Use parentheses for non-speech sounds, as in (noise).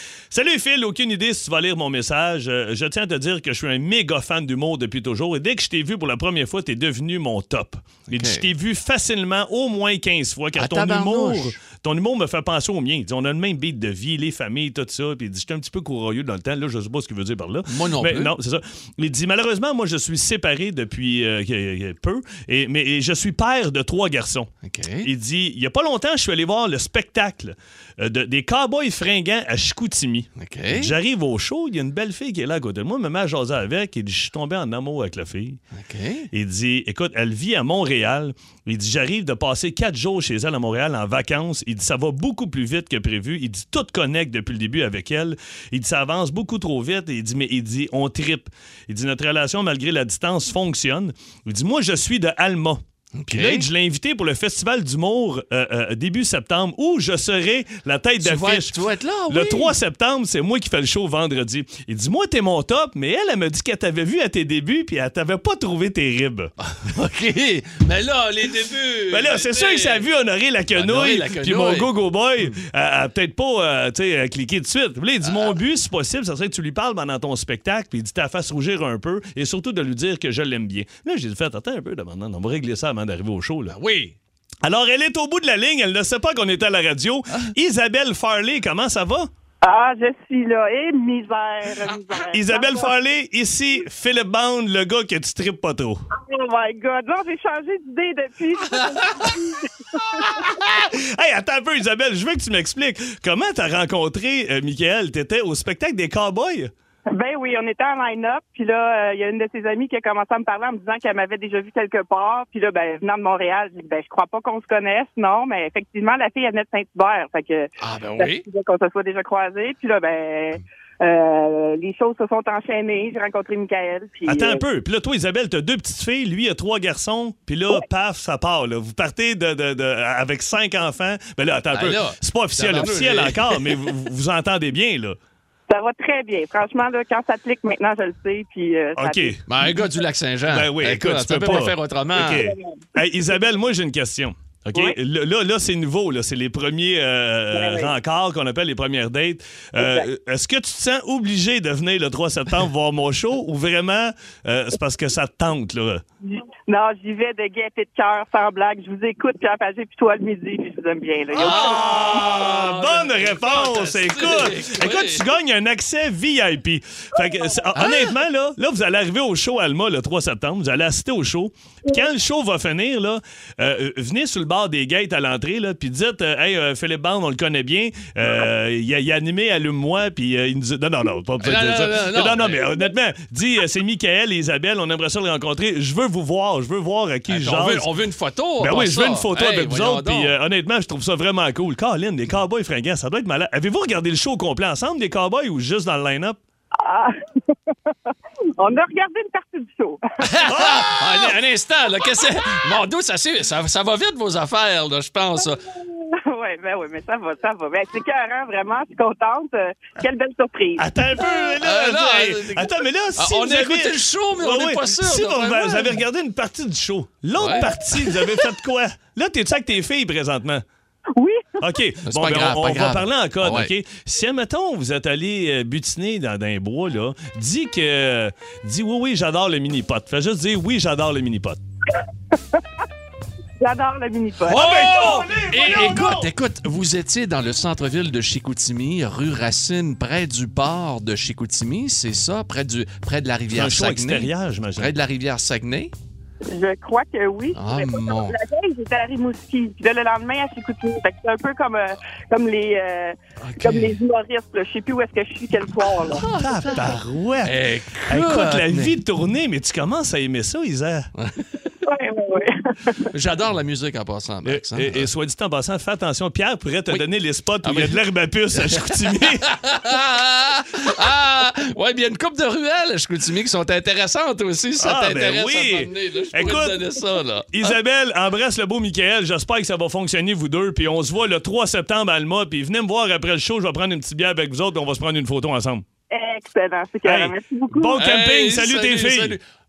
Salut Phil, aucune idée si tu vas lire mon message. Euh, je tiens à te dire que je suis un méga fan d'humour depuis toujours et dès que je t'ai vu pour la première fois, t'es devenu mon top. Il dit, Ok. Je t'ai vu facilement au moins 15 fois car Ah, ton tabarnouche. humour, ton humour me fait penser au mien. Il dit, on a le même beat de vie, les familles, tout ça. Puis il dit, j'étais un petit peu courroyeux dans le temps. Là, je sais pas ce qu'il veut dire par là. Moi non Mais plus. Non, c'est ça. Il dit, malheureusement, moi, je suis séparé depuis euh, que- que- peu, et, mais et je suis père de trois garçons. OK. Il dit, il y a pas longtemps, je suis allé voir le spectacle euh, de- des cowboys fringants à Chicoutimi. OK. J'arrive au show, il y a une belle fille qui est là à côté de moi, elle me met à jaser avec, et je suis tombé en amour avec la fille. OK. Il dit Écoute, elle vit à Montréal. Il dit J'arrive de passer quatre jours chez elle à Montréal en vacances. Il dit Ça va beaucoup plus vite que prévu. Il dit Tout connecte depuis le début avec elle. Il dit Ça avance beaucoup trop vite. Il dit Mais il dit On tripe. Il dit Notre relation, malgré la distance, fonctionne. Il dit Moi, je suis de Alma. Puis là, il dit, je l'ai invité pour le Festival d'humour euh, euh, début septembre où je serai la tête Tu vas, d'affiche. être, tu vas être là, Ah oui. Le 3 septembre, c'est moi qui fais le show vendredi. Il dit Moi, t'es mon top, mais elle, elle me dit qu'elle t'avait vu à tes débuts, puis elle t'avait pas trouvé tes ribs. (laughs) Ah, OK. Mais là, les débuts. Ben là, c'est sûr que ça a vu honorer la Honorer quenouille, la quenouille. puis mon go-go boy a, a peut-être pas euh, tu sais, euh, cliqué tout de suite. Puis Là, Ah. il dit Mon but, si possible, ça serait que tu lui parles pendant ton spectacle, puis il dit ta face rougir un peu, et Ah surtout de lui dire que je l'aime bien. Là, j'ai dit Faites, Attends un peu, là, maintenant, on va régler ça avant d'arriver au show. Là. Oui. Alors, elle est au bout de la ligne. Elle ne sait pas qu'on est à la radio. Ah. Isabelle Farley, comment ça va? Ah, je suis là. Et misère, (laughs) misère. Isabelle Farley, ici, Philippe Bound, le gars que tu tripes pas trop. Oh my God. Non, j'ai changé d'idée (laughs) depuis. Hey, attends un peu, Isabelle. Je veux que tu m'expliques. Comment t'as rencontré euh, Michael? T'étais au spectacle des Cowboys? ben oui, on était en line-up. Puis là, euh, il y a une de ses amies qui a commencé à me parler en me disant qu'elle m'avait déjà vu quelque part. Puis là, ben, venant de Montréal, j'ai dit, ben, je crois pas qu'on se connaisse, non. Mais effectivement, la fille, elle venait de Saint-Hubert. Fait que, Ah, ben Ça oui. se faisait qu'on se soit déjà croisés. Puis là, ben, euh, les choses se sont enchaînées. J'ai rencontré Michael. Puis, Attends euh, un peu. Puis là, toi, Isabelle, t'as deux petites filles. Lui, il a trois garçons. Puis là, paf, ça part. là. Vous partez de, de- de- avec cinq enfants. Mais là, attends un Ben peu. là, C'est pas officiel, tabarnouche, officiel j'ai- encore, mais vous, vous entendez bien, là. Ça va très bien. Franchement, là, quand ça clique maintenant, je le sais. Puis, euh, ça OK. clique. Ben, un gars du Lac-Saint-Jean. Ben oui, écoute, tu tu peux peux pas. faire autrement. Ben, OK. Hey, Isabelle, moi, j'ai une question. OK? Oui. Là, là, là, c'est nouveau. là. C'est les premiers euh, Oui, oui. rencarts qu'on appelle les premières dates. Euh, Est-ce que tu te sens obligé de venir le 3 septembre (laughs) voir mon show ou vraiment euh, c'est parce que ça te tente, là? Non, j'y vais de gaieté de cœur, sans blague. Je vous écoute, Pierre Pagé, puis toi le midi, puis je vous aime bien. Là. Il y a- Ah, bonne réponse. Ah, Fantastique, Écoute, oui. écoute, tu gagnes un accès VIP. Fait que, c'est- Ah. honnêtement, là, là, vous allez arriver au show Alma le 3 septembre. Vous allez assister au show. Puis quand le show va finir, là, euh, venez sur le bar des gates à l'entrée, là, puis dites, euh, hey, euh, Philippe Bond, on le connaît bien. Euh, il, a, il a animé Allume-moi, puis euh, il nous a- Non, non, non, pas besoin de Non, dire non, ça. non, non, non, mais mais- honnêtement, dis, euh, c'est Michael et Isabelle, on aimerait ça le rencontrer. Je veux vous voir, je veux voir à qui je Attends, on, veut, jase. on veut une photo. Ben pour oui, je veux ça. une photo Hey, avec vous voyons autres. Puis donc. euh, honnêtement, je trouve ça vraiment cool. Colin, des cowboys fringants, ça doit être malade. Avez-vous regardé le show au complet ensemble, des cowboys ou juste dans le line-up? Ah. On a regardé une partie du show. (laughs) Ah! un, un instant, là, qu'est-ce que c'est? Mon Dieu, ça, s'est- ça, ça va vite, vos affaires, là, je pense. oui, ben oui, mais ça va, ça va. Ben, c'est cœur, vraiment. Je suis contente. Euh, Quelle belle surprise. Attends un peu, là, Euh, non, hey, euh, attends, mais là, si Ah, on vous a avez- écouté le show, mais on Ouais, n'est ouais. pas sûr. Si de- vous, vous vraiment. avez regardé une partie du show, l'autre Ouais. partie, vous avez fait quoi? Là, t'es-tu avec tes filles présentement? Oui. OK. Bon, pas ben, grave, on, pas on va grave. parler en code, Ouais. OK? Si, admettons, vous êtes allé euh, butiner dans, dans un bois, là, dis que. Dis oui, oui, j'adore le mini-pot. Fais juste dire oui, j'adore le mini-pot. J'adore le mini-pot. Oh! ben, Et- écoute, écoute, vous étiez dans le centre-ville de Chicoutimi, rue Racine, près du port de Chicoutimi, c'est ça, près, du, près de la C'est un rivière show Saguenay. extérieur, j'imagine. Près de la rivière Saguenay. Je crois que oui. Ah, Mais- mon. La veille, j'étais à Rimouski. Puis là, le lendemain, à Chicoutimi. Fait que c'est un peu comme, euh, comme, les, euh, OK. comme les humoristes. là. Je sais plus où est-ce que je suis, quel soir. (laughs) Là. Tabarouette! Écoute, Eh, Écoute, la vie tournée, mais tu commences à aimer ça, Isa. Ouais, ouais, ouais. J'adore la musique en passant, Euh, Et, Max. hein. et- et soit dit en passant, fais attention, Pierre pourrait te Oui. donner les spots où Ah, il y a mais- de l'herbe à puce (laughs) à Chicoutimi. Ah, ah, ah, ouais, bien une coupe de ruelles, je continue, qui sont intéressantes aussi. si Ça Ah, ben t'intéresse oui. à m'emmener, là, Je pourrais Écoute, te donner ça, là. Isabelle, embrasse le beau Michael. J'espère que ça va fonctionner, vous deux. Puis on se voit le 3 septembre à Alma. Puis venez me voir après le show. Je vais prendre une petite bière avec vous autres. puis On va se prendre une photo ensemble. Excellent. C'est carré. Hey, Merci beaucoup. bon camping. Hey, salut, tes filles. salut.